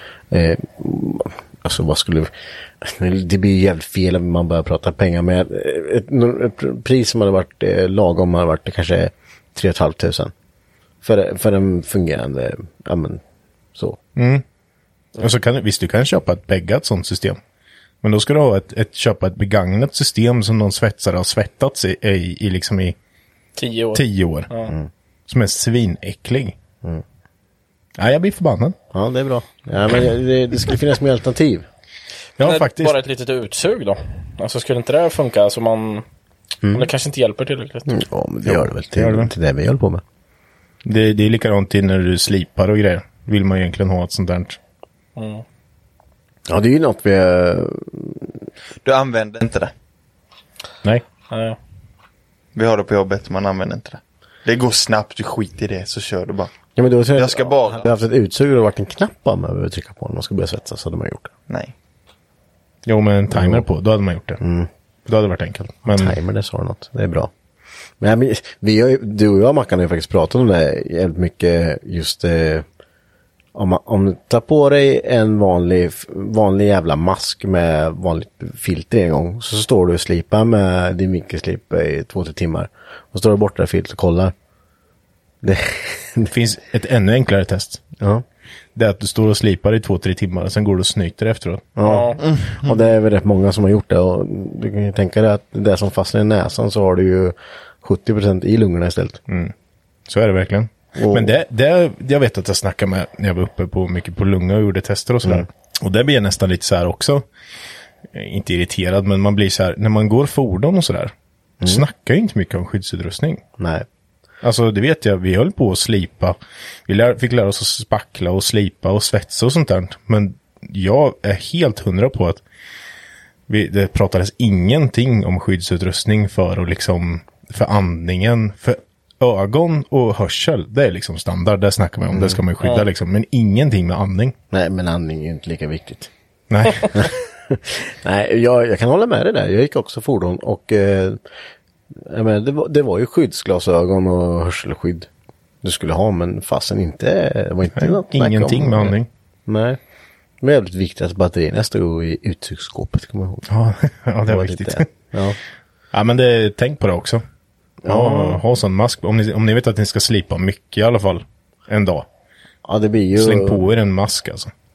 Eh, alltså vad skulle, det blir ju jävligt fel om man börjar prata pengar med eh, ett, ett pris som hade varit eh, lagom hade varit kanske 3 500 för, för en fungerande, ja men så. Och så Alltså, kan, visst, du kan köpa ett beggat sånt system. Men då ska du ha ett, ett, köpa ett begagnat system som någon svetsare har svettats i, i, i, liksom i Tio år. tio år. Mm. Som är svinäcklig. Ja, jag blir förbannad. Ja det är bra. Ja, men det, det skulle finnas mer alternativ. Ja, Men faktiskt. Bara ett litet utsug då? Alltså skulle inte det här funka? Så man... Det kanske inte hjälper tillräckligt. Ja, men det gör det väl till, det gör det väl. till det vi håller på med. Det, det är likadant till när du slipar och grejer. Vill man egentligen ha ett sånt där. Ja, det är ju något vi... eh, Du använder inte det. Nej. Nej. Vi har det på jobbet, man använder inte det. Det går snabbt, du skiter i det så kör du bara. Ja, men då tror Jag ska baka. Hade vi haft ett utsug och det varit en knapp bara man behöver trycka på när man ska börja svetsa så hade man gjort det. Nej. Jo, men en timer på, då hade man gjort det. Då hade det varit enkelt. Men Mm. Timer, det sa du något. Det är bra. Men, men vi har, ju- du och jag, Mackan, har ju faktiskt pratat om det här jävligt mycket just... Eh, om, man- om ta på dig en vanlig, vanlig jävla mask med vanligt filter en gång. Så står du och slipar med din mikroslip i två, tre timmar. Och står du borta i filtret och kollar. Det, det finns ett ännu enklare test. ja. Det är att du står och slipar i två, tre timmar och sen går du och snyter efteråt. Ja. Och det är väl rätt många som har gjort det. Och du kan ju tänka dig att det som fastnar i näsan så har du ju 70% i lungorna istället. Mm. Så är det verkligen. Och- Men det, det, jag vet att jag snackade med när jag var uppe på mycket på Lunga och gjorde tester och sådär. Och där blir jag nästan lite så här också. Eh, Inte irriterad, men man blir så här, när man går fordon och sådär. Mm. Snackar ju inte mycket om skyddsutrustning. Nej. Alltså det vet jag, vi höll på att slipa. Vi lär, fick lära oss att spackla och slipa och svetsa och sånt där. Men jag är helt hundra på att vi, det pratades ingenting om skyddsutrustning för och liksom för andningen. För ögon och hörsel, det är liksom standard. Det snackar man om, det ska man ju skydda liksom. Men ingenting med andning. Nej, men andning är ju inte lika viktigt. Nej, Nej, jag, jag kan hålla med dig där. Jag gick också fordon och eh, jag menar, det, var, det var ju skyddsglasögon och hörselskydd du skulle ha, men fasen inte. Det var inte något snack om- ingenting med andning. Nej. Men jävligt viktigt att batterierna stod i utsugsskåpet, kommer jag ihåg. Ja, ja det är var viktigt. lite- Ja. Ja, men det, tänk på det också. Ja, ha sån mask. Om ni, om ni vet att ni ska slipa mycket i alla fall en dag. ja, det blir ju... Släng på er en mask alltså.